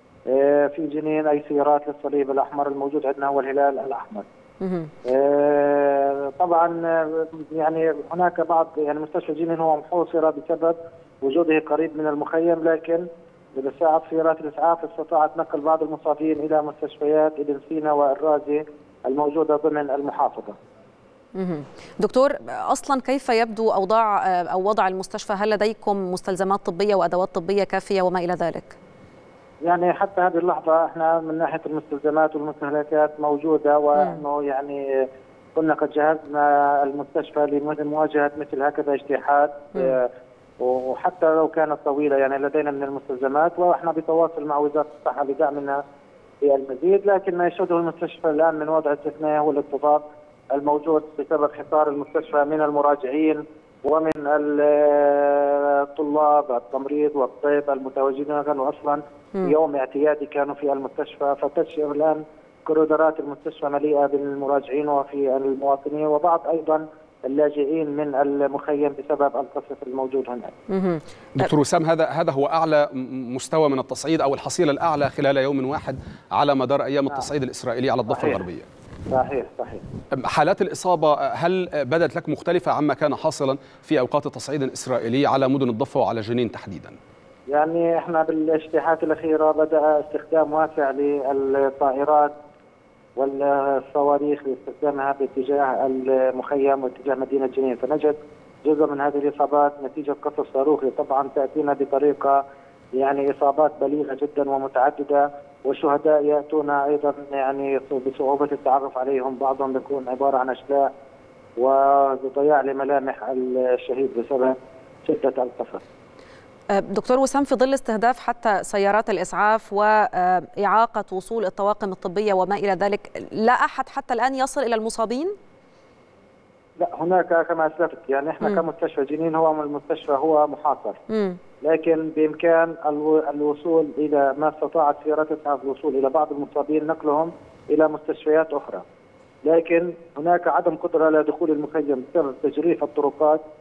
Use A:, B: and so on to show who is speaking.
A: في جنين أي سيارات للصليب الأحمر الموجود عندنا هو الهلال الأحمر. طبعا يعني هناك بعض يعني مستشفى جنين هو محوصرة بسبب وجوده قريب من المخيم لكن بساعة سيارات الإسعاف استطاعت نقل بعض المصابين إلى مستشفيات ابن سينا والرازي الموجودة ضمن المحافظة.
B: دكتور أصلا كيف يبدو أوضاع أو وضع المستشفى هل لديكم مستلزمات طبية وأدوات طبية كافية وما إلى ذلك؟
A: يعني حتى هذه اللحظة إحنا من ناحية المستلزمات والمستهلكات موجودة وإنه يعني كنا قد جهزنا المستشفى لمواجهة مثل هكذا اجتياحات وحتى لو كانت طويلة يعني لدينا من المستلزمات وإحنا بتواصل مع وزارة الصحة لدعمنا في المزيد لكن ما يشهده المستشفى الآن من وضع استثنائي هو الاضطراب الموجود بسبب حصار المستشفى من المراجعين ومن الطلاب التمريض والطب المتواجدين كانوا أصلا يوم اعتيادي كانوا في المستشفى. فتشعر الآن كوريدورات المستشفى مليئة بالمراجعين وفي المواطنين وبعض أيضا اللاجئين من المخيم بسبب القصف الموجود هناك.
C: دكتور وسام هذا هذا هو أعلى مستوى من التصعيد أو الحصيلة الأعلى خلال يوم واحد على مدار أيام التصعيد الإسرائيلي على الضفة الغربية.
A: صحيح صحيح.
C: حالات الإصابة هل بدت لك مختلفة عما كان حاصلا في أوقات التصعيد الإسرائيلي على مدن الضفة وعلى جنين تحديدا؟
A: يعني إحنا بالاجتياحات الاخيره بدأ استخدام واسع للطائرات والصواريخ لاستخدامها باتجاه المخيم واتجاه مدينة جنين. فنجد جزء من هذه الإصابات نتيجة قصف صاروخي طبعا تأتينا بطريقة يعني إصابات بليغة جدا ومتعددة. والشهداء يأتون أيضا يعني بصعوبة التعرف عليهم. بعضهم بيكون عبارة عن اشلاء وضياع لملامح الشهيد بسبب شدة القصف.
B: دكتور وسام في ظل استهداف حتى سيارات الإسعاف وإعاقة وصول الطواقم الطبية وما إلى ذلك لا أحد حتى الآن يصل إلى المصابين؟
A: لا هناك كما أسلفت يعني إحنا م. كمستشفى جنين هو المستشفى هو محاصر م. لكن بإمكان الوصول إلى ما استطاعت سيارات الإسعاف الوصول إلى بعض المصابين نقلهم إلى مستشفيات أخرى لكن هناك عدم قدرة على دخول المخيم بسبب تجريف الطرقات